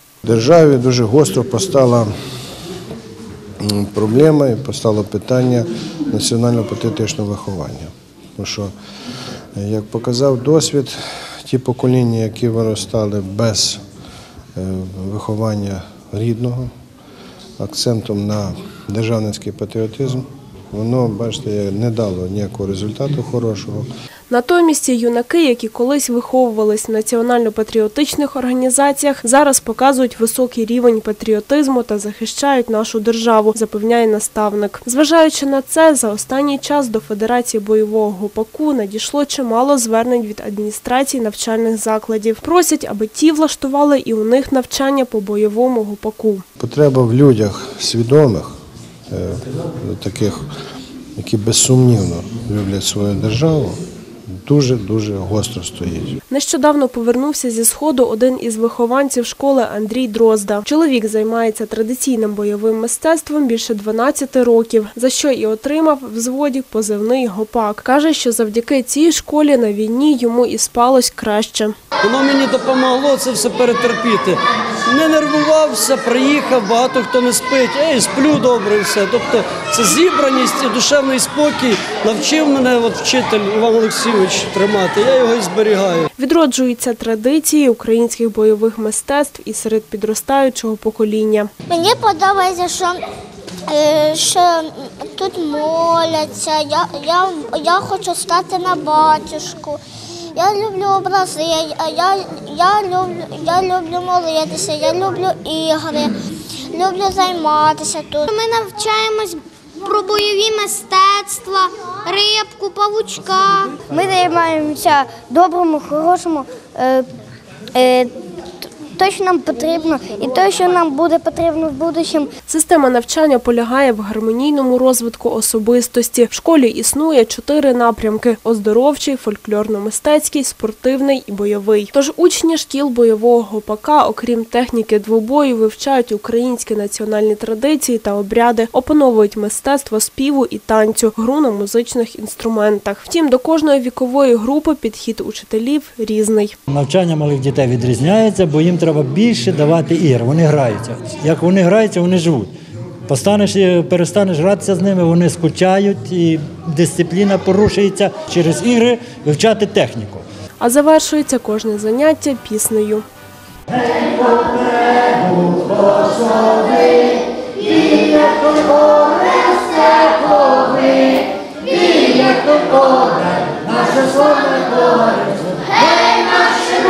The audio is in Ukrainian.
Державі дуже гостро постала проблема і постало питання національно-патріотичного виховання. Тому що, е, як показав досвід, ті покоління, які виростали без е, виховання рідного, акцентом на державницький патріотизм, воно, бачите, не дало ніякого результату хорошого. Натомість юнаки, які колись виховувались в національно-патріотичних організаціях, зараз показують високий рівень патріотизму та захищають нашу державу, запевняє наставник. Зважаючи на це, за останній час до Федерації бойового гопаку надійшло чимало звернень від адміністрацій навчальних закладів. Просять, аби ті влаштували і у них навчання по бойовому гопаку. Потреба в людях свідомих, е, таких, які безсумнівно люблять свою державу, дуже-дуже гостро стоїть. Нещодавно повернувся зі сходу один із вихованців школи Андрій Дрозда. Чоловік займається традиційним бойовим мистецтвом більше 12 років, за що і отримав в зводі позивний гопак. каже, що завдяки цій школі на війні йому і спалось краще. Воно мені допомогло це все перетерпіти. Не нервувався, приїхав, багато хто не спить, ей, сплю добре і все. Тобто це зібраність і душевний спокій навчив мене от вчитель Іван Олексійович тримати. Я його і зберігаю. Відроджуються традиції українських бойових мистецтв і серед підростаючого покоління. Мені подобається, що, е, що тут моляться. Я, я, я хочу стати на батюшку. Я люблю образи, я, я, я, люблю, я люблю молитися, я люблю ігри, люблю займатися тут. Ми навчаємось про бойові мистецтва, рибку, павучка. Ми займаємося доброму, хорошому, е, е, те, що нам потрібно, і те, що нам буде потрібно в будущому. Система навчання полягає в гармонійному розвитку особистості. В школі існує чотири напрямки: оздоровчий, фольклорно-мистецький, спортивний і бойовий. Тож учні шкіл бойового гопака, окрім техніки двобою, вивчають українські національні традиції та обряди, опановують мистецтво співу і танцю, гру на музичних інструментах. Втім, до кожної вікової групи підхід учителів різний. Навчання малих дітей відрізняється, бо їм треба більше давати ігр. Вони граються. Як вони граються, вони живуть. Постанеш, і перестанеш гратися з ними, вони скучають і дисципліна порушується через ігри вивчати техніку. А завершується кожне заняття піснею. Гей, наш рух,